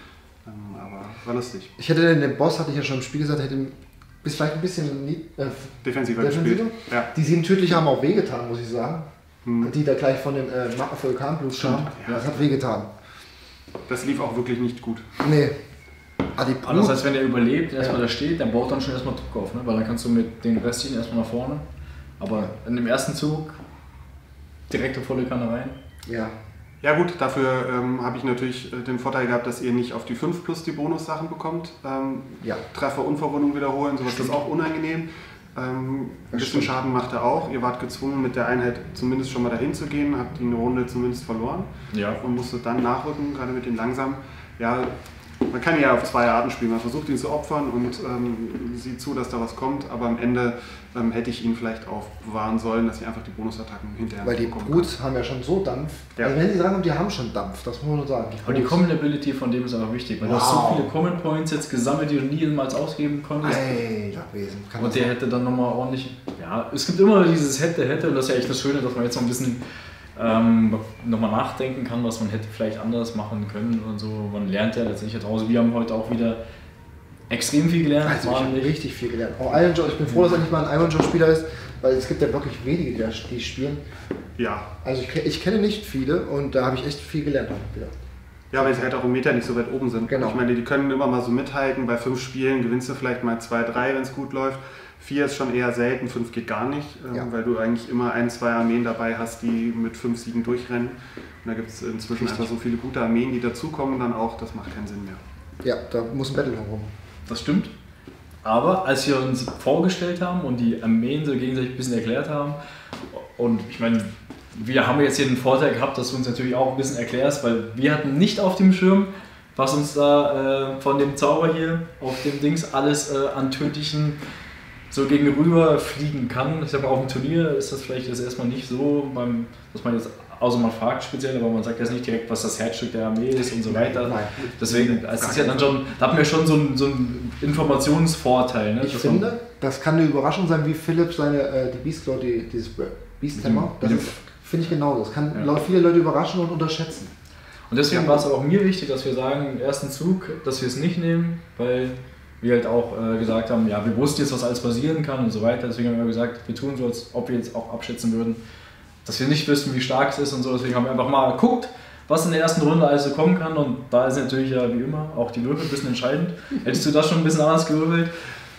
Ähm, Aber war lustig. Ich hätte den, den Boss, hatte ich ja schon im Spiel gesagt, hätte bis vielleicht ein bisschen äh, Defensiver Defensiver? gespielt. Ja. Die sieben tödliche haben auch wehgetan, muss ich sagen. Hm. Die da gleich von den äh, Vulkanblut kamen. ja. Das hat wehgetan. Das lief auch wirklich nicht gut. Nee. Aber das Adiput. heißt, wenn er überlebt, erstmal Ja. da steht, dann baut dann schon erstmal Druck auf, ne? weil dann kannst du mit den restlichen erstmal nach vorne. Aber in dem ersten Zug direkt auf volle Kanne rein. Ja. Ja gut, dafür ähm, habe ich natürlich äh, den Vorteil gehabt, dass ihr nicht auf die 5 plus die Bonussachen bekommt. Ähm, Ja. Treffer, Unverwundung wiederholen, sowas ist auch unangenehm. Ähm, ein bisschen stimmt. Schaden macht er auch. Ihr wart gezwungen, mit der Einheit zumindest schon mal dahin zu gehen, habt die eine Runde zumindest verloren Ja. und musstet dann nachrücken, gerade mit den langsam. Ja, man kann ja auf zwei Arten spielen. Man versucht ihn zu opfern und ähm, sieht zu, dass da was kommt, aber am Ende ähm, hätte ich ihn vielleicht aufbewahren sollen, dass ich einfach die Bonusattacken hinterher Weil die Brutes haben ja schon so Dampf. Ja. Also wenn sie sagen, die haben schon Dampf, das muss man nur sagen. Aber die. Common Ability von dem ist aber wichtig, weil du hast so Wow. viele Common Points jetzt gesammelt, die du niemals ausgeben konntest. Alter, Wesen. Kann Und der sein? hätte dann nochmal ordentlich. Ja, es gibt immer dieses hätte, hätte, und das ist ja echt das Schöne, dass man jetzt noch ein bisschen ähm, nochmal nachdenken kann, was man hätte vielleicht anders machen können und so. Man lernt ja letztendlich daraus. Wir haben heute auch wieder extrem viel gelernt. Also ich habe richtig viel gelernt. Auch Iron Joe, ich bin froh, dass er nicht mal ein Iron Joe Spieler ist, weil es gibt ja wirklich wenige, die, das- die spielen. Ja, Also ich, ich kenne nicht viele und da habe ich echt viel gelernt wieder. Ja, weil sie halt auch im Meter nicht so weit oben sind. Genau. Ich meine, die können immer mal so mithalten. Bei fünf Spielen gewinnst du vielleicht mal zwei, drei, wenn es gut läuft. Vier ist schon eher selten, fünf geht gar nicht, ähm, Ja. weil du eigentlich immer ein, zwei Armeen dabei hast, die mit fünf Siegen durchrennen. Und da gibt es inzwischen Richtig. einfach so viele gute Armeen, die dazukommen dann auch, das macht keinen Sinn mehr. Ja, da muss ein Battle rum. Das stimmt. Aber als wir uns vorgestellt haben und die Armeen so gegenseitig ein bisschen erklärt haben, und ich meine, wir haben jetzt hier den Vorteil gehabt, dass du uns natürlich auch ein bisschen erklärst, weil wir hatten nicht auf dem Schirm, was uns da äh, von dem Zauber hier auf dem Dings alles äh, an tödlichen so gegenüber fliegen kann. Ich sag mal, auf dem Turnier ist das vielleicht jetzt erstmal nicht so, beim, dass man jetzt, außer man fragt speziell, aber man sagt jetzt nicht direkt, was das Herzstück der Armee ist und so weiter. Nein. Deswegen, es ist ja dann schon, da haben wir schon so einen, so einen Informationsvorteil. Ne? Ich man- finde, das kann eine Überraschung sein, wie Philipp seine, äh, die Beast Claw, die, dieses Beasthammer, das finde ich genau, das kann Ja. Viele Leute überraschen und unterschätzen. Und deswegen Ja. war es aber auch mir wichtig, dass wir sagen, im ersten Zug, dass wir es nicht nehmen, weil wir halt auch äh, gesagt haben, ja, wir wussten jetzt, was alles passieren kann und so weiter. Deswegen haben wir gesagt, wir tun so, als ob wir jetzt auch abschätzen würden, dass wir nicht wissen, wie stark es ist und so. Deswegen haben wir einfach mal geguckt, was in der ersten Runde alles so kommen kann. Und da ist natürlich ja wie immer auch die Würfel ein bisschen entscheidend. Hättest du das schon ein bisschen anders gewürfelt,